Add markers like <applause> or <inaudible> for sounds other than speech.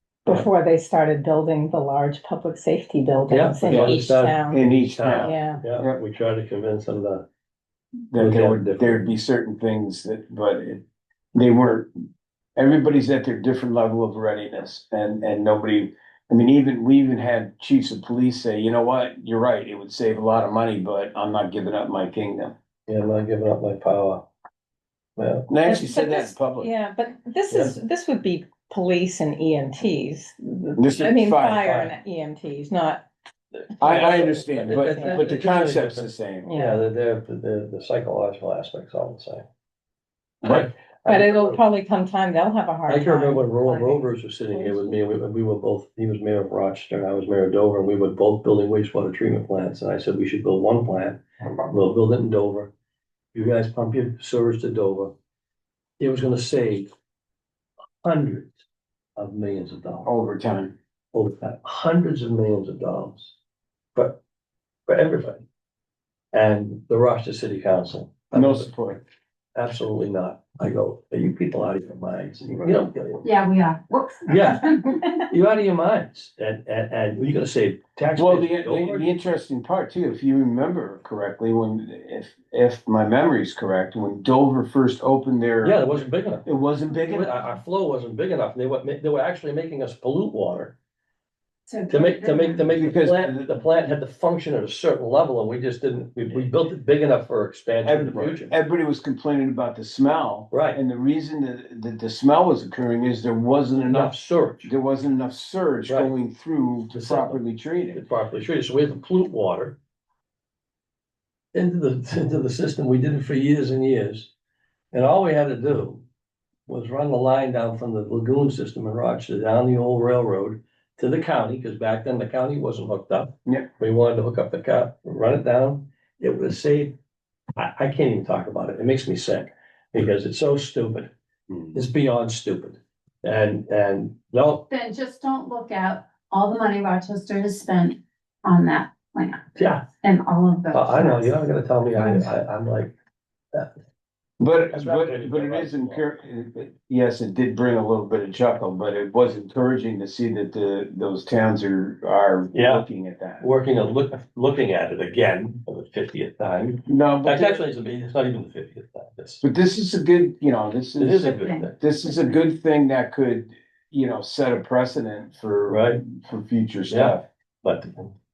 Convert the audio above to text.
before they started building the large public safety buildings in Yeah. each town, In each town, yeah. Yeah, we tried to convince them to that there would, Different. there'd be certain things that, but it, they weren't. Everybody's at their different level of readiness and, and nobody, I mean, even, we even had chiefs of police say, you know what, you're right, it would save a lot of money, but I'm not giving up my kingdom. Yeah, I'm not giving up my power. Well, And they actually said But that this- in public. Yeah, but this is, this would be police and EMTs. This I is mean, fire, fire and EMTs, not. I, I understand, It- but, it- but the it's really concept's the different. same. yeah, the, the, the, the psychological aspects all the same. <laughs> But Right. it'll probably come time, they'll have a hard I time. can remember when Roland finding- Rovers was sitting here with me, and we, we were both, he was mayor of Rochester, and I was mayor of Dover, and we were both building wastewater treatment plants, and I said, we should build one plant. We'll build it in Dover. You guys pump your sewers to Dover. It was gonna save hundreds of millions of dollars. Overtime. over that, hundreds of millions of dollars. But for everybody. And the Rochester City Council. No support. Absolutely not. I go, are you people out of your minds? You don't get it. Yeah, we are. Whoops. <laughs> Yeah, you're out of your minds. And, and, and you're gonna save Well, the, taxpayers. the, dollars? the interesting part too, if you remember correctly, when, if, if my memory's correct, when Dover first opened their. Yeah, it wasn't big enough. It wasn't big Our, enough. our flow wasn't big enough. They were, they were actually making us pollute water to make, to make, to make the Because- plant, the plant had to function at a certain level and we just didn't, we, we built it big enough for expansion in the Everybody future. everybody was complaining about the smell. Right, And the reason that, that the smell was occurring is there wasn't enough enough, surge. there wasn't enough surge Right. going through to The sample. properly treat it. it properly treated, so we had to pollute water. Into the, into the system, we did it for years and years, and all we had to do was run the line down from the lagoon system in Rochester, down the old railroad to the county, because back then the county wasn't hooked up. Yeah. We wanted to hook up the cap, run it down, it would have saved, I, I can't even talk about it, it makes me sick, because it's so stupid, Hmm. it's beyond stupid. And, and, no, Then just don't look at all the money Rochester has spent on that plant yeah, and all of those. Uh, I know, you're not gonna tell me, I, I, I'm like, But, That's not really but, but the it right is encouraging, yes, it did bring a little bit of chuckle, but it was encouraging to see that the, those towns are, are Yeah. looking at that. working on, look, looking at it again for the fiftieth time. No, but, That's thi- actually, it's a- it's not even the fiftieth time, it's, but this is a good, you know, this it is is, a good thing, this is a good thing that could, you know, set a precedent for, right? for future stuff. But